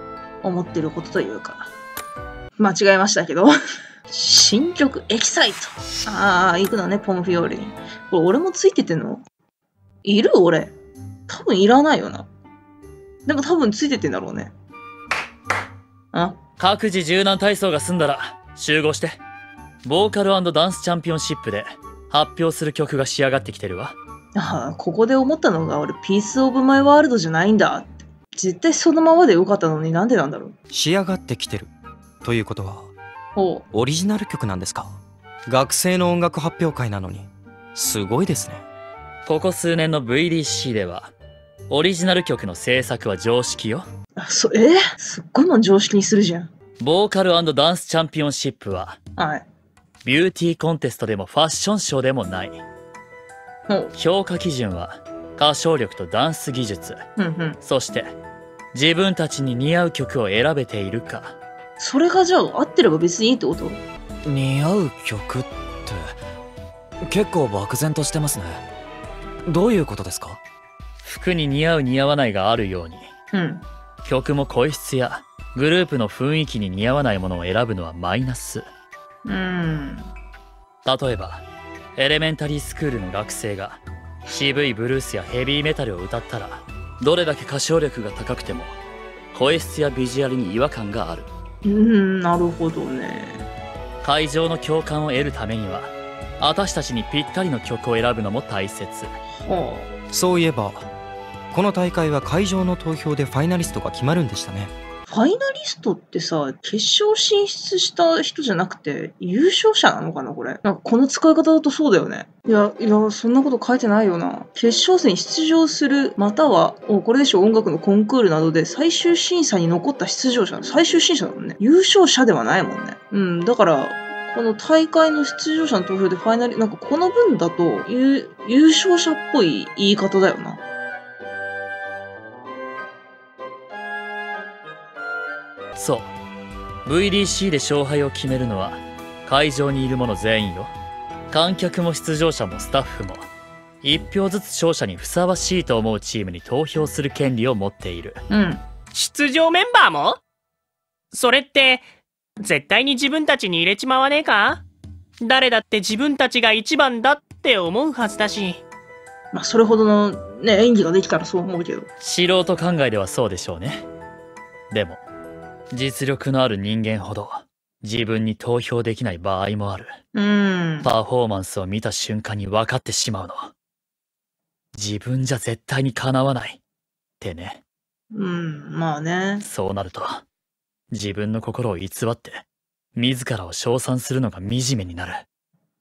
思ってることというか。間違えましたけど。新曲エキサイト。ああ、行くのね、ポンフィオーレに。これ俺もついててんの？いる俺。多分いらないよな。でも多分ついててんだろうね。あ、各自柔軟体操が済んだら集合してボーカルダンスチャンピオンシップで発表する曲が仕上がってきてるわあここで思ったのが俺ピースオブマイワールドじゃないんだって。絶対そのままでよかったのになんでなんだろう。仕上がってきてるということはほオリジナル曲なんですか？学生の音楽発表会なのにすごいですねここ数年の VDC ではオリジナル曲の制作は常識よう。あ、そ、え？すっごいもん常識にするじゃん。ボーカルダンスチャンピオンシップははい。ビューティーコンテストでもファッションショーでもない。評価基準は歌唱力とダンス技術。うんうん。そして自分たちに似合う曲を選べているか。それがじゃあ合ってれば別にいいってこと？似合う曲って結構漠然としてますね。どういうことですか？服に似合う似合わないがあるように。うん。曲も声質やグループの雰囲気に似合わないものを選ぶのはマイナス。うん。例えばエレメンタリースクールの学生が渋いブルースやヘビーメタルを歌ったらどれだけ歌唱力が高くても声質やビジュアルに違和感があるうん、なるほどね。会場の共感を得るためには私たちにぴったりの曲を選ぶのも大切はそういえばこの大会は会場の投票でファイナリストが決まるんでしたねあ。ファイナリストってさ、決勝進出した人じゃなくて、優勝者なのかなこれ。なんかこの使い方だとそうだよね。いや、いや、そんなこと書いてないよな。決勝戦に出場する、または、お、これでしょ、音楽のコンクールなどで最終審査に残った出場者。最終審査だもんね。優勝者ではないもんね。うん、だから、この大会の出場者の投票でファイナリ、なんかこの分だと、優優勝者っぽい言い方だよな。そう VDC で勝敗を決めるのは会場にいる者全員よ観客も出場者もスタッフも1票ずつ勝者にふさわしいと思うチームに投票する権利を持っているうん。出場メンバーも？それって、絶対に自分たちに入れちまわねえか？誰だって自分たちが一番だって思うはずだし。まあ、それほどのね、演技ができたらそう思うけど。素人考えではそうでしょうねでも実力のある人間ほど自分に投票できない場合もあるうん。パフォーマンスを見た瞬間に分かってしまうの自分じゃ絶対にかなわないってねうん、まあね。そうなると自分の心を偽って自らを称賛するのが惨めになる